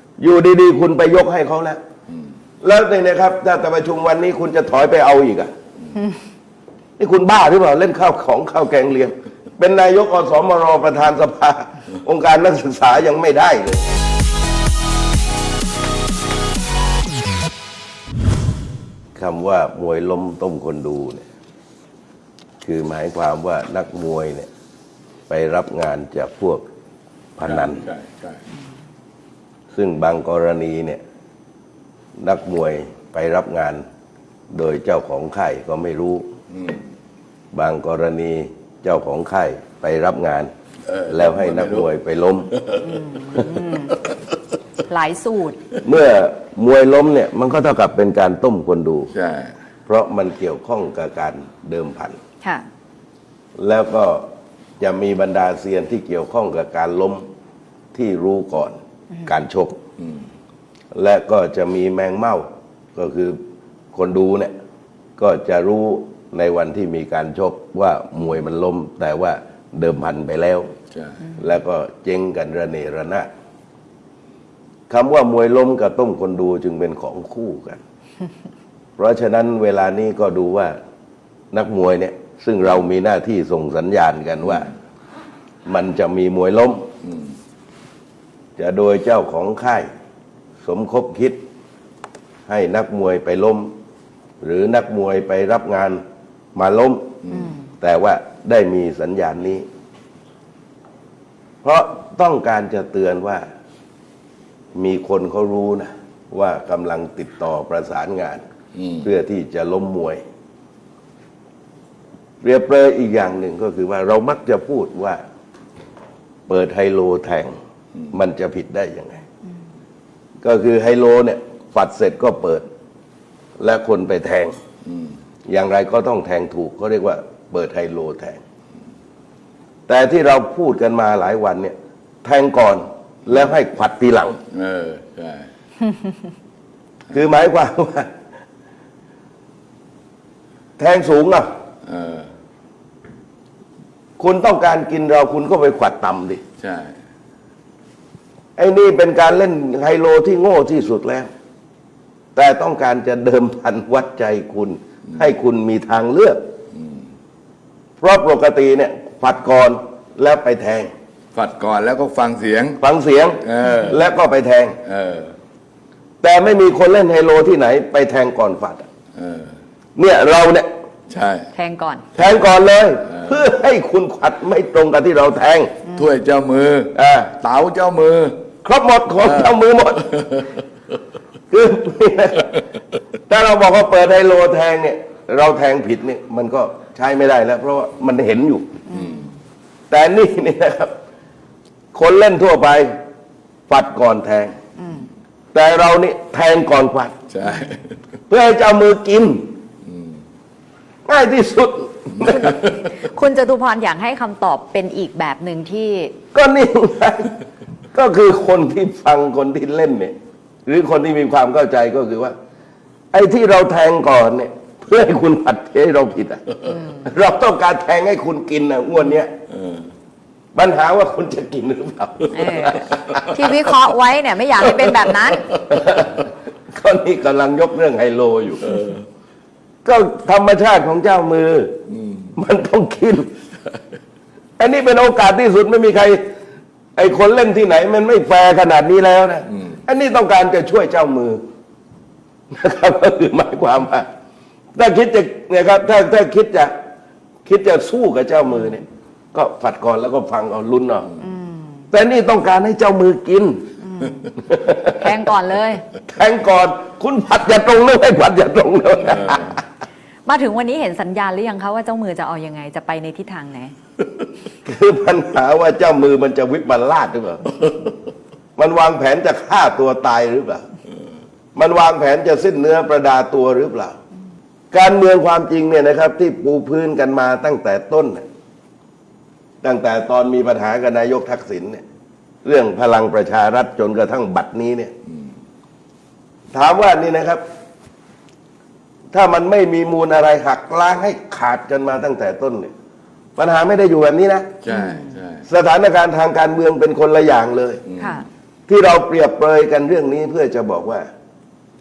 อยู่ดีๆ คุณไปยกให้เขาแล้วแล้วเนี่ยนะครับถ้าแต่ประชุมวันนี้คุณจะถอยไปเอาอีกอะนี่คุณบ้าหรือเปล่าเล่นข้าวของข้าวแกงเลียง เป็นนายกอสมรประธานสภา องค์การนักศึกษายังไม่ได้เลยคำว่ามวยล้มต้มคนดูเนี่ยคือหมายความว่านักมวยเนี่ยไปรับงานจากพวก พนัน ใช่ใช่ซึ่งบางกรณีเนี่ย นักมวยไปรับงาน โดยเจ้าของค่ายก็ไม่รู้ อืมบางกรณีเจ้าของค่ายไปรับงาน เออแล้วให้นักมวยไปล้ม หลายสูตร เมื่อมวยล้มเนี่ยมันก็เท่ากับเป็นการต้มคนดู ใช่ เพราะมันเกี่ยวข้องกับการเดิมพัน ค่ะ แล้วก็ จะมีบรรดาเซียนที่เกี่ยวข้องกับการล้มที่รู้ก่อนการชกอืมและก็จะมีแมงเม่าก็คือคนดูเนี่ย ก็จะรู้ในวันที่มีการชกว่ามวยมันล้ม แต่ว่าเดิมพันไปแล้วใช่แล้วก็เจ๊งกันระเนระนาดคำว่ามวยล้มกับต้มคนดูจึงเป็นของคู่กัน เพราะฉะนั้นเวลานี้ก็ดูว่านักมวยเนี่ย ซึ่งเรามีหน้าที่ส่งสัญญาณกันว่า มันจะมีมวยล้มอืมจะโดยเจ้าของค่าย สมคบคิด ให้นักมวยไปล้ม หรือนักมวยไปรับงานมาล้ม แต่ว่าได้มีสัญญาณนี้ เพราะต้องการจะเตือนว่า มีคนเขารู้นะ ว่ากำลังติดต่อประสานงานอืมเพื่อที่จะล้มมวย เปรียบเปรยอีกอย่างหนึ่งก็คือว่าเรามักจะพูดว่า เปิดไฮโลแทงมันจะผิดได้ยังไง ก็คือไฮโลเนี่ย ฝัดเสร็จก็เปิด และคนไปแทงอืมอย่างไรก็ต้องแทงถูกเขาเรียกว่า เปิดไฮโลแทง แต่ที่เราพูดกันมาหลายวันเนี่ย แทงก่อนแล้วให้ขวัดทีหลัง เออใช่คือหมายความว่า แทงสูงอะเออ คุณต้องการกินเราคุณก็ไปขวัดต่ำดิ ใช่ ไอ้นี่เป็นการเล่นไฮโลที่โง่ที่สุดแล้ว แต่ต้องการจะเดิมพันวัดใจคุณ ให้คุณมีทางเลือก เพราะปกติเนี่ยฝัดก่อนแล้วไปแทง ฝัดก่อนแล้วก็ฟังเสียง ฟังเสียงเออแล้วก็ไปแทงเออแต่ไม่มีคนเล่นไฮโลที่ไหน ไปแทงก่อนฝัดอะเออเนี่ยเราเนี่ย ใช่ แทงก่อน แทงก่อนเลย เพื่อให้คุณขวัดไม่ตรงกับที่เราแทงถ้วยเจ้ามืออ่าเต๋าเจ้ามือ ครบหมดของเจ้ามือหมดคือถ้าเราบอกว่าเปิดไฮโลแทงเนี่ย เราแทงผิดเนี่ย มันก็ใช้ไม่ได้แล้ว เพราะว่ามันเห็นอยู่แต่นี่นี่นะครับ คนเล่นทั่วไปฝัดก่อนแทงแต่เรานี่แทงก่อนฝัด ใช่ เพื่อให้เจ้ามือกิน ง่ายที่สุด คุณจตุพรอยากให้คำตอบเป็นอีกแบบหนึ่งที่ ก็นี่ไงก็คือคนที่ฟังคนที่เล่นเนี่ย หรือคนที่มีความเข้าใจก็คือว่า ไอ้ที่เราแทงก่อนเนี่ย เพื่อให้คุณผัดเทให้เราผิดอะเราต้องการแทงให้คุณกินอะงวดเนี้ยเออปัญหาว่าคุณจะกินหรือเปล่าเออที่วิเคราะห์ไว้เนี่ย ไม่อยากให้เป็นแบบนั้น ก็นี่กำลังยกเรื่องไฮโลอยู่ ก็ธรรมชาติของเจ้ามืออมันต้องกิน อันนี้เป็นโอกาสที่สุดไม่มีใคร ไอ้คนเล่นที่ไหน มันไม่แฟร์ขนาดนี้แล้วนะอันนี้ต้องการจะช่วยเจ้ามือนะครับก็คือหมายความว่าถ้าคิดจะเนี่ยครับ ถ้าถ้าคิดจะ คิดจะสู้กับเจ้ามือเนี่ย ก็ฝัดก่อนแล้วก็ฟังเอาลุ้นเอาแต่นี่ต้องการให้เจ้ามือกินแทงก่อนเลย แทงก่อน คุณผัดอย่าตรงเลยให้ผัดอย่าตรงเลย มาถึงวันนี้เห็นสัญญาณหรือยังคะว่าเจ้ามือจะเอายังไงจะไปในทิศทางไหน คือปัญหาว่าเจ้ามือมันจะวิปลาสหรือเปล่า มันวางแผนจะฆ่าตัวตายหรือเปล่า มันวางแผนจะสิ้นเนื้อประดาตัวหรือเปล่า การเมืองความจริงเนี่ยนะครับ ที่ปูพื้นกันมาตั้งแต่ต้นน่ะตั้งแต่ตอนมีปัญหากับนายกทักษิณเนี่ย เรื่องพลังประชารัฐจนกระทั่งบัดนี้เนี่ย ถามว่านี่นะครับ ถ้ามันไม่มีมูลอะไรหักล้างให้ขาดกันมาตั้งแต่ต้นเนี่ยปัญหาไม่ได้อยู่แบบนี้นะ ใช่ใช่สถานการณ์ทางการเมืองเป็นคนละอย่างเลย ค่ะ ที่เราเปรียบเปรยกันเรื่องนี้เพื่อจะบอกว่า